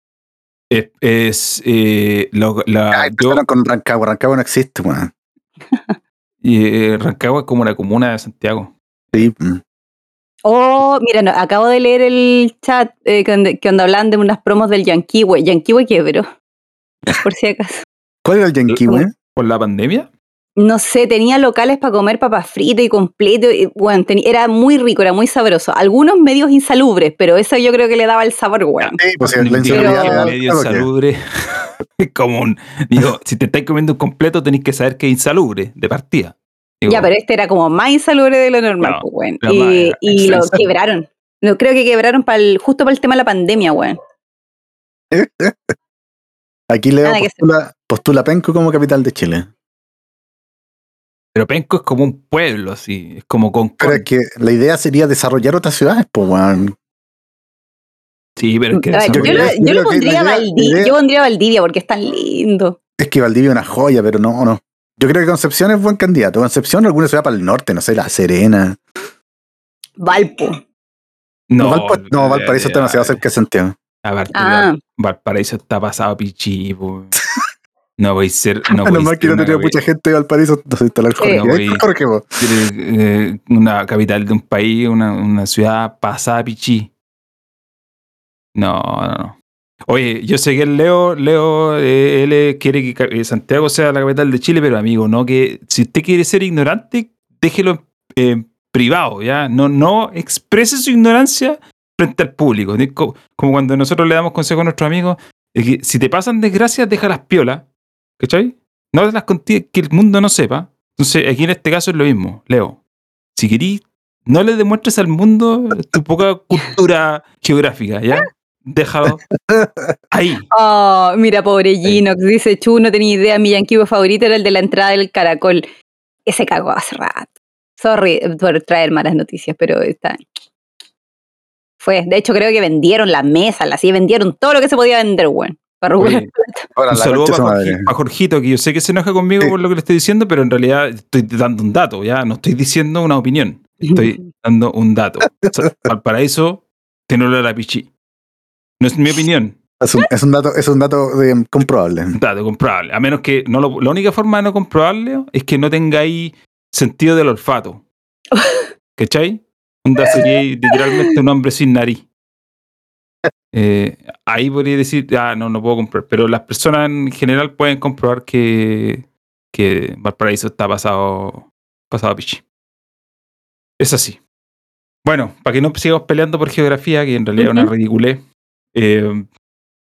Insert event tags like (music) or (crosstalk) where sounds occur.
es... es, eh, lo- la, Ay, yo- empezaron con Rancagua. Rancagua no existe, weón. eh, Rancagua es como una comuna de Santiago. Sí, mm. Oh, mira, no, acabo de leer el chat eh, que, donde, que donde hablan de unas promos del Yankee, güey. Yankee, (laughs) güey, quebró. Por si acaso. ¿Cuál era el Yankee, weón? ¿Por la pandemia? No sé, tenía locales para comer papas fritas y completo. Y, bueno, teni- era muy rico, era muy sabroso. Algunos medios insalubres, pero eso yo creo que le daba el sabor, güey. Sí, pues sí, la Digo, inseguridad que Pero- de- medio claro que- insalubre. (laughs) Es como un. Digo, si te estáis comiendo un completo, tenéis que saber que es insalubre, de partida. Digo, Ya, pero este era como más insalubre de lo normal, No, pues, güey. era más- Y, era y lo excelente. quebraron. No, creo que quebraron para el, justo para el tema de la pandemia, güey. Aquí Leo Nada que postula, postula Penco como capital de Chile. Pero Penco es como un pueblo, así. Es como con. Pero es que la idea sería desarrollar otras ciudades, pues, weón. Sí, pero es que. A ver, esa yo, weá- creo- lo, yo yo lo creo que pondría la idea- Valdivia, idea- yo pondría Valdivia porque es tan lindo. Es que Valdivia es una joya, pero no, no. Yo creo que Concepción es buen candidato. Concepción o alguna ciudad para el norte, no sé, La Serena. Valpo. No, Valpo- no, Valparaíso está demasiado cerca de Santiago. Aparte, Ah. Val- Valparaíso está pasado a pichí, (laughs) po. No voy a ser. No A lo voy más ser Ah, que no una tenía capi- mucha gente de Valparaíso, entonces está el Jorge. Eh. No, Ahí está güey. Jorge, po. eh, una capital de un país, una, una ciudad pasada a pichí. No, no, no. Oye, yo sé que el Leo, Leo, eh, él quiere que ca- eh, Santiago sea la capital de Chile, pero amigo, no que si usted quiere ser ignorante, déjelo eh, privado, ¿ya? No, no exprese su ignorancia frente al público. Es co- Como cuando nosotros le damos consejo a nuestros amigos, es que si te pasan desgracias, deja las piolas, ¿cachai? No las conti- que el mundo no sepa. Entonces, aquí en este caso es lo mismo, Leo. Si querís, no le demuestres al mundo tu poca (laughs) cultura geográfica, ¿ya? Déjalo (laughs) ahí. Oh, mira, pobre Ginox, dice Chu, no tenía idea, mi yanquivo favorito era el de la entrada del caracol. Ese cagó hace rato. Sorry eh, por traer malas noticias, pero está. Fue, de hecho creo que vendieron la mesa, la sí, vendieron todo lo que se podía vender, weón. Para Oye, recuperar- Ahora, un Ah, la saludo concha de para, su Jorgi- madre. para Jorgito, que yo sé que se enoja conmigo Sí. por lo que le estoy diciendo, pero en realidad estoy dando un dato, ¿ya? No estoy diciendo una opinión, (laughs) estoy dando un dato. O sea, Valparaíso tiene olor a pichí. No es mi opinión, Es un, es un dato, es un dato eh, comprobable. un dato comprobable. A menos que no lo- la única forma de no comprobarlo es que no tengáis sentido del olfato. ¿Cachai? Onda sería literalmente un hombre sin nariz. Eh, ahí podría decir, ah, no, no puedo comprar. Pero las personas en general pueden comprobar que, que Valparaíso está pasado, pasado a pichi. Es así. Bueno, para que no sigamos peleando por geografía, que en realidad es una Ujú. ridiculez. eh,